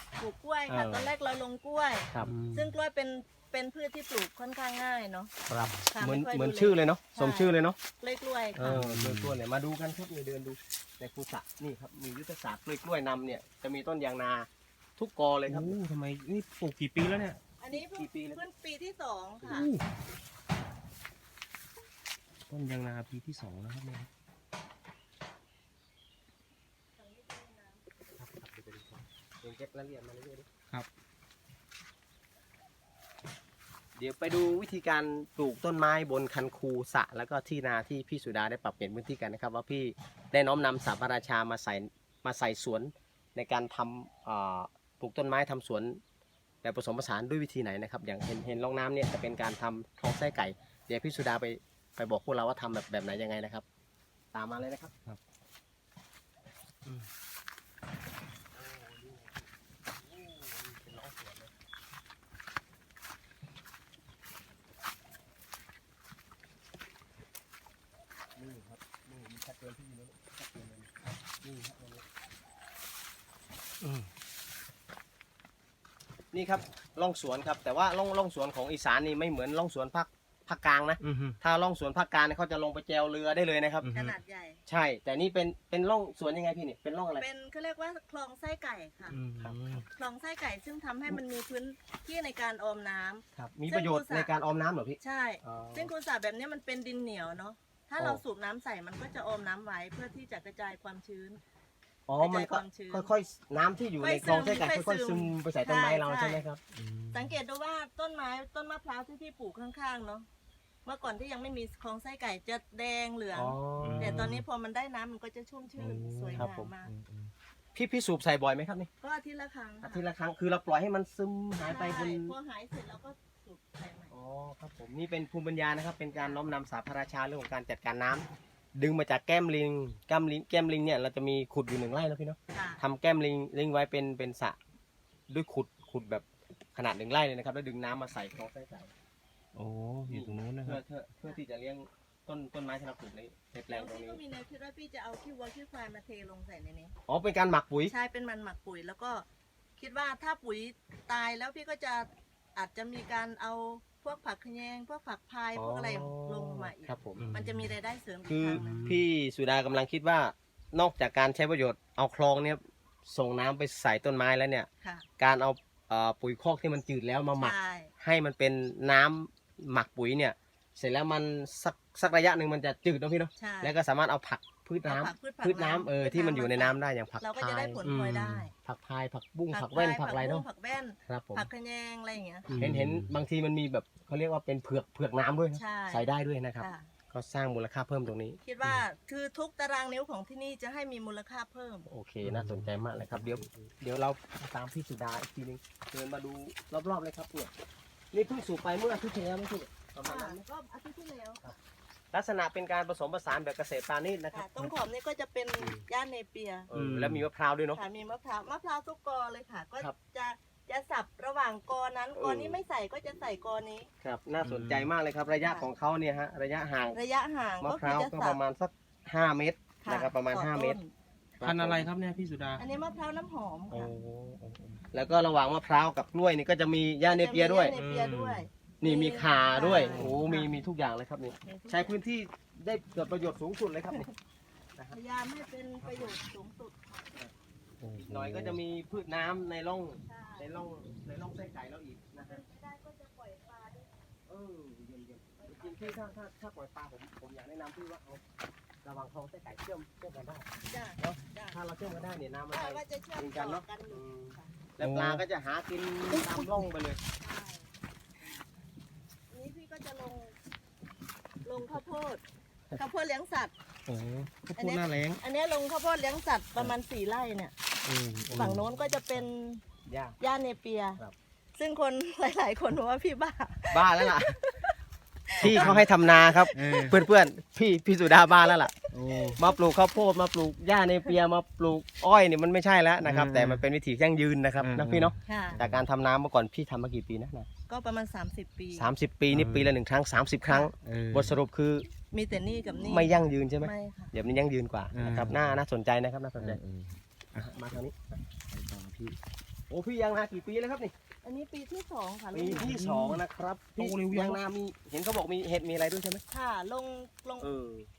ปลูกกล้วยค่ะ เออ ตอนแรกเราลงกล้วย ครับ ซึ่งกล้วยเป็นเป็นพืชที่ปลูกค่อนข้างง่ายเนาะ ครับค่ะเหมือนไม่ค่อยเหมือนดูแลชื่อเลยเนาะใช่ สมชื่อเลยเนาะกล้วยกล้วยเอค่ะอกล้วยๆเนี่ยมาดูกันครับนี่เดินดูในครูสระนี่ครับมียุทธศาสตร์กล้วยกล้วยๆนำเนี่ยจะมีต้นยางนา ทุกกอเลยครับ โอ้ทำไมนี่ปลูกกี่ปีแล้วเนี่ย อันนี้เพิ่งกี่ปีแล้ว เพิ่งปีที่สองค่ะ อู้ต้นยางนาปีที่สองแล้วครับเนี่ยเดี๋ยวเก็บรายละเอียดมาเรื่อยๆดิครับ เดี๋ยวไปดูวิธีการปลูกต้นไม้บนคันคูสระแล้วก็ที่นาที่พี่สุดาได้ปรับเปลี่ยนพื้นที่กันนะครับ ว่าพี่ได้น้อมนำสาพระราชามาใส่มาใส่สวนในการทำเอ่อ ปลูกต้นไม้ทำสวนแบบผสมผสานด้วยวิธีไหนนะครับ อย่างเห็นเห็นร่องน้ำเนี่ยจะเป็นการทำคลองไส้ไก่ เดี๋ยวพี่สุดาไปไปบอกพวกเราว่าทำแบบแบบไหนยังไงนะครับ ตามมาเลยนะครับนี่ครับนี่มีชัดเจนที่อยู่นี่ชัดเจนเลยนี่ครับตรงนี้ นี่ครับร่องสวนครับแต่ว่าร่องร่องสวนของอีสานนี่ไม่เหมือนร่องสวนภาคภาคกลางนะอือฮึ ถ้าร่องสวนภาคกลางเนี่ยเขาจะลงไปแจวเรือได้เลยนะครับ อือขฮึนาดใหญ่ ใช่ แต่นี่เป็นเป็นร่องสวนยังไงพี่นี่เป็นร่องอะไร เป็นเขาเรียกว่าคลองไส้ไก่ค่ะ อืมครับ คลองไส้ไก่ซึ่งทำให้มันมีพื้นที่ในการออมน้ำ ครับมีประโยชน์ในการออมน้ำเหรอพี่ใช่ อ๋อ ซึ่งคูสาแบบนี้มันเป็นดินเหนียวเนาะ ถ้าอ๋อเราสูบน้ำใส่มันก็จะออมน้ำไว้เพื่อที่จะกระจายความชื้น อ๋อ มันกระจายความชื้นค่อยๆ น้ำที่อยู่ในคลองไส้ไก่ค่ค่ออยยๆซึๆมซึมไปใส่ต้นไม้เราใช่ใช่ไหมครับอืมสังเกตดูว่าต้นไม้ต้นมะพร้าวที่พี่ปลูกข้างๆเนาะเมื่อก่อนที่ยังไม่มีคลองไส้ไก่จะแดงเหลืองอ๋อแต่ตอนนี้พอมันได้น้ำมันก็จะชุ่มชื่นสวยครับงาผมมมากอืมอืมพี่พี่สูบใส่บ่อยไหมครับนี่ก็อาทิตย์ละครั้งอาค่ะทิตย์ละครั้งคือเราปล่อยให้มันซึมหายไปบนใช่พอหายเสร็จแล้วก็สูบใส่ใหม่อ๋อครับผมนี่เป็นภูมิปัญญานะครับ เป็นการน้อมนำสาพระราชาเรื่องของการจัดการน้ำ ดึงมาจากแก้มลิงแก้มลิงแก้มลิงเนี่ยเราจะมีขุดอยู่หนึ่งไร่แล้วพี่เนาะค่ะทำแก้มลิงลิงไว้เป็นเป็นสระด้วยขุดขุดแบบขนาดหนึ่งไร่เลยนะครับ แล้วดึงน้ำมาใส่คลองไส้ไก่โอ้อยู่ตรงนู้นนะคเพื่รัอบเพื่อเพื่อที่จะเลี้ยงต้นต้นไม้ที่เราปลูกในในแปลแล้งวตรงพี่นี้ก็มีแนวคิดว่าพี่จะเอาขี้วัวขี้ควายมาเทลงใส่ในนี้ อ๋อเป็นการหมักปุ๋ย ใช่เป็นมันหมักปุ๋ยแล้วก็คิดว่าถ้าปุ๋ยตายแล้วพี่ก็จะอาจจะมีการเอาพพวกผักขะแยงพวกผักพายพวกอะไรลง มาอีก ครับผม มันจะมีรายได้เสริมอีกคือทางหนึงพี่สุดากำลังคิดว่านอกจากการใช้ประโยชน์เอาคลองเนี่ยส่งน้ำไปใส่ต้นไม้แล้วเนี่ย ค่ะการเอาเอ่อปุ๋ยคอกที่มันจืดแล้วมาหมัก ใช่ให้มันเป็นน้ำหมักปุ๋ยเนี่ย เสร็จแล้วมันสักสักระยะหนึ่งมันจะจืดเนอะพี่เนาะใช่แล้วก็สามารถเอาผัก พืชน้ำเอาผักพืชผักพืชน้ำเออพืชที่มันอยู่ในน้ำมาได้อย่างผักเราก็จะพาได้ยผลพลอยได้ผักพายผักบุ้งผักแว่นผักอะไรเนาะผักแว่น ครับผมผักขะแยงอะไรอย่างเงี้ย อืมเห็นเห็นบางทีมันมีแบบเขาเรียกว่าเป็นเผือกเผือกน้ำด้วยนะใช่ ใส่ได้ด้วยนะครับ ค่ะก็สร้างมูลค่าเพิ่มตรงนี้ คิดว่าคือทุกตารางนิ้วของที่นี่จะให้มีมูลค่าเพิ่ม โอเคน่าสนใจมากเลยครับเดี๋ยวเดี๋ยวเราตามพี่สุดาอีกทีหนึงเดินมาดูรอบๆเลยครับเนี่ยนี่เพิ่งสูบไปเมื่ออาทิตย์ที่แล้วไม่ใช่เหรอประมาณนั้นไหม ก็อาทิตย์ที่แล้ว ลักษณะเป็นการผสมผสานแบบเกษตรปราณีตนะครัค่ะบต้นขอบนี่ก็จะเป็นย่านเนเปียเออแล้วมีมะพร้าวด้วยเนาะ ค่ะมีมะพร้าวมะพร้าวทุกกอเลยค่ะ ก็ครับจะจะสับระหว่างกอนั้นเออกอนี้ไม่ใส่ก็จะใส่กอนี้ ครับน่าสนใจมากเลยครับระยะของเขาเนี่ยฮะระยะห่างระยะห่างมะก็พคือร้าวจะก็สัปบระมาณสักห้าเมตรค่นะครับประมาณต่อห้าต้นเมตรพันธุ์อะไรครับเนี่ยพี่สุดาอันนี้มะพร้าวน้ำหอมโอ้ค่ะโห แล้วก็ระหว่างมะพร้าวกับกล้วยนี่ก็จะมีหญ้าเนเปียด้วย จะมีาเนเปียด้วย นี่มีขาด้วยค่ะโอ้มีมีทุกอย่างเลยครับนี่มีทุกใช้พื้นที่ได้เกิดประโยชน์สูงสุดเลยครับนี่พยายามให้เป็นประโยชน์สูงสุดค่ะอีกหน่อยก็จะมีพืชน้ำในร่องใช่ในร่องในร่องไส้ไก่เราอีกนะฮะไม่ได้ก็จะปล่อยปลาด้วยเออเยี่ยมเยี่ยมจริงๆพี่ถ้าถ้าถ้าปล่อยปลาผมผมอยากแนะนำพี่ว่าเอาระวังคลองไส้ไก่เชื่อมเชื่อมกันได้จ้ะเนาะจ้ะถ้าเราเชื่อมกันได้เนี่ยน้ำมันว่าไปว่าจะเชื่อมถึงกัต่นอเนาะกันอยู่ค่ะแล้วปลาก็จะหากินตามร่องไปเลย ใช่อันนี้พี่ก็จะลง ล งข้าวโพดข้าวโพดเลี้ยงสัตว์ โอ้โหข้าวอันโพดเนี้ยหน้าแรงอันนี้ลงข้าวโพดเลี้ยงสัตว์ประมาณสี่ไร่เนี่ย อืมฝั่งโน้นก็จะเป็นยาก ย่านเนเปีย ครับ ซึ่งคนหลาย ๆ คนบอกว่าพี่บ้า บ้าแล้วล่ะพี่เขาให้ทำนาครับ เออเพื่อนเพื่อนๆ พี่พี่สุดาบ้าแล้วล่ะ โอ้ มาปลูกข้าวโพดมาปลูกหญ้าในเปียมาปลูกอ้อยเนี่ยมันไม่ใช่แล้วนะครับ อืมแต่มันเป็นวิถียั่งยืนนะครับอืม นะพี่เนาะค่ะ จากการทำนาเมื่อก่อนพี่ทำมากี่ปีนะนะ ก็ประมาณ 30 ปีสามสิบปีนี่อืมปีละหนึ่งครั้งสามสิบครั้ง เออ บทสรุปคือมีแต่หนี่กับหนี่ไม่ยั่งยืนใช่ไหมไม่ค่ะเดี๋ยวนี้ยั่งยืนกว่าอืมนะครับน่าน่าสนใจนะครับน่าสนใจเอออะมาทางนี้ไปต่อพี่โอ้พี่ยางนากี่ปีแล้วครับนี่อันนี้ปีที่สองค่ะปีลูกที่สองนะครับโตเร็วยัง ยางนามีเห็นเขาบอกมีเห็ดมีอะไรด้วยใช่ไหมค่ะลงลงเออ